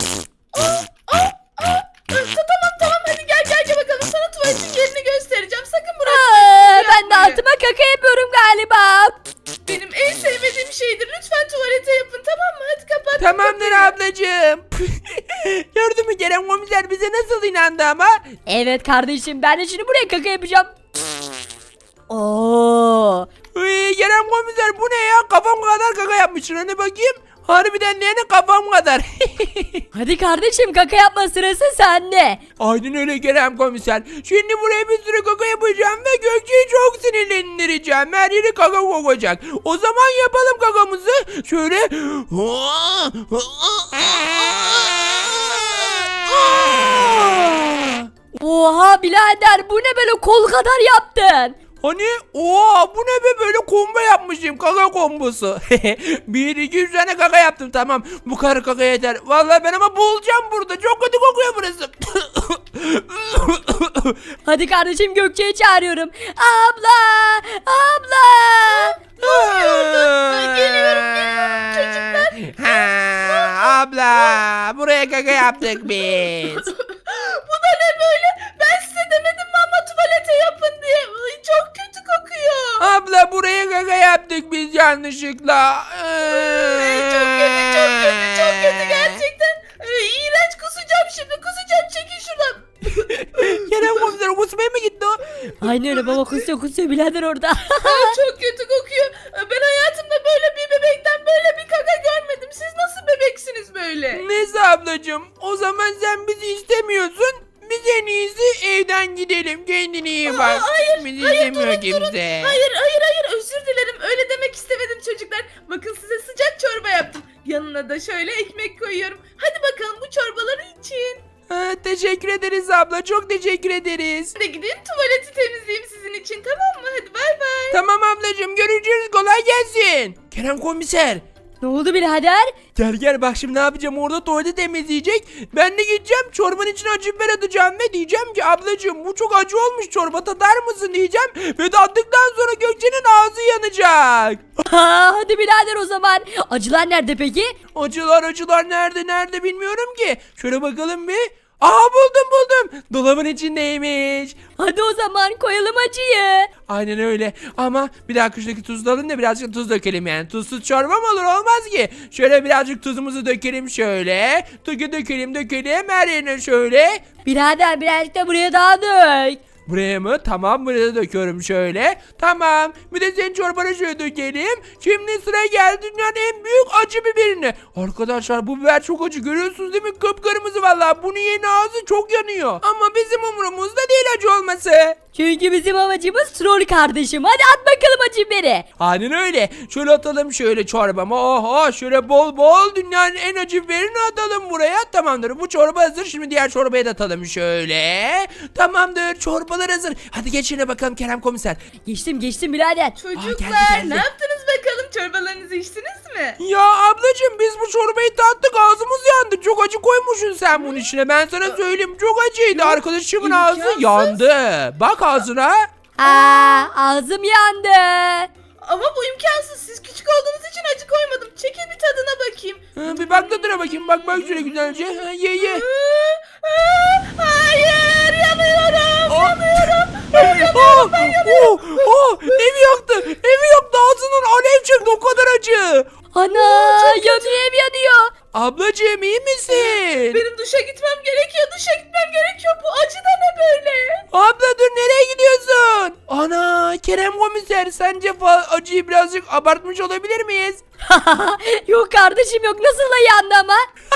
Ee, tamam tamam hadi gel gel gel bakalım sana tuvaletin yerini göstereceğim. Sakın buraya Aa, tuvaletinizi ben de yapmayın. Altıma kaka yapıyorum galiba. Benim en sevmediğim şeydir. Lütfen tuvalete yapın tamam mı? Hadi kapat. Tamamdır ablacığım. Gördün mü Kerem komiser bize nasıl inandı ama? Evet kardeşim ben de şimdi buraya kaka yapacağım. Oo. Uy, Kerem komiser bu ne ya? Kafam kadar kaka yapmışsın. Hani bakayım. Harbiden yani kafam kadar. Hadi kardeşim kaka yapma sırası sende. Aynen öyle Kerem komiser. Şimdi buraya bir sürü kaka yapacağım ve Gökçe'yi çok sinirlendireceğim. Her yeri kaka kokacak. O zaman yapalım kakamızı. Şöyle. Oha birader bu ne böyle kol kadar yaptın. Hani oha bu ne be böyle kombo yapmışım kaka kombosu. bir iki üç tane kaka yaptım tamam bu kadar kaka yeter. Vallahi ben ama boğulacağım burada çok kötü kokuyor burası. Hadi kardeşim Gökçe'yi çağırıyorum. Abla! Abla! Geliyorum, geliyorum çocuklar. Ha, abla buraya kaka yaptık biz. Bu da ne böyle? Ben size demedim mi ama tuvalete yapın diye. Ay, Çok kötü kokuyor. Abla buraya kaka yaptık biz yanlışlıkla. Ay, çok kötü çok kötü çok kötü gerçekten. Ay, İğrenç kusacağım şimdi kusacağım çekin şuradan. Kerem komiser kusmaya mı gitti o? Aynen öyle baba kusuyor kusuyor birader orada. Ay, çok kötü kokuyor. Ben hayatımda böyle bir bebekten böyle bir kaka görmedim. Siz nasıl bebeksiniz böyle? Neyse ablacığım o zaman sen bizi istemiyorsun. Biz en iyisi evden gidelim. Kendine iyi bak. hayır, Bizi hayır, istemiyor durun, kimse. Hayır hayır hayır özür dilerim öyle demek istemedim çocuklar. Bakın size sıcak çorba yaptım. Yanına da şöyle ekmek koyuyorum. Hadi bakalım bu çorbaları için. Ha, teşekkür ederiz abla. Çok teşekkür ederiz. Hadi gidin tuvaleti temizleyeyim sizin için tamam mı? Hadi bay bay. Tamam ablacığım görüşürüz. Kolay gelsin. Kerem komiser. Ne oldu birader? Gel gel bak şimdi ne yapacağım orada tuvaleti temizleyecek. Ben de gideceğim çorbanın içine acı biber atacağım ve diyeceğim ki ablacığım bu çok acı olmuş çorba tatar mısın diyeceğim. Ve de attıktan sonra Gökçe'nin ağzı yanacak. Ha, hadi birader o zaman. Acılar nerede peki? Acılar acılar nerede nerede bilmiyorum ki. Şöyle bakalım bir. Aa buldum buldum. Dolabın içindeymiş. Hadi o zaman koyalım acıyı. Aynen öyle. Ama bir dakika şuradaki tuzlu alın da birazcık tuz dökelim yani. Tuzsuz çorba mı olur olmaz ki. Şöyle birazcık tuzumuzu dökelim şöyle. Tuzu dökelim dökelim her yerine şöyle. Birader birazcık da buraya daha dök. Buraya mı? Tamam buraya da döküyorum şöyle. Tamam. Bir de senin çorbana şöyle dökelim. Şimdi sıra geldi dünyanın en büyük acı biberine. Arkadaşlar bu biber çok acı görüyorsunuz değil mi? Kıpkırmızı vallahi. Bunu yiyen ağzı çok yanıyor. Ama bizim umurumuzda değil acı olması. Çünkü bizim amacımız troll kardeşim. Hadi at bakalım acı biberi. Aynen öyle. Şöyle atalım şöyle çorbama. Oho şöyle bol bol dünyanın en acı biberini atalım buraya. Tamamdır bu çorba hazır. Şimdi diğer çorbaya da atalım şöyle. Tamamdır çorbalar hazır. Hadi geçine bakalım Kerem komiser. Geçtim geçtim birader. Çocuklar geldi, geldi. ne yaptınız bakalım çorbalarınızı içtiniz mi? Ya ablacığım biz bu çorbayı tattık ağzımız yandı. Çok acı koymuşsun sen bunun içine. Ben sana söyleyeyim çok acıydı. Arkadaşımın ağzı imkansız. yandı. Bak ağzına. Aa, ağzım yandı. Ama bu imkansız. Siz küçük olduğunuz için acı koymadım. Çekin bir tadına bakayım. Ha, Bir bak tadına bakayım. Bak bak şöyle güzelce. Ha, ye ye. Aa, Hayır yanıyorum. yanıyorum. Oh, oh, oh, evi yaktı. Evi yaktı. Ağzından alev çıktı. O kadar acı. Ana yanıyor ev yanıyor. Ablacığım iyi misin? Benim duşa gitmem gerekiyor. Duşa gitmem gerekiyor. Bu acı da ne böyle? Abla dur nereye gidiyorsun? Ana Kerem komiser sence fa- acıyı birazcık abartmış olabilir miyiz? yok kardeşim yok nasıl da yandı ama.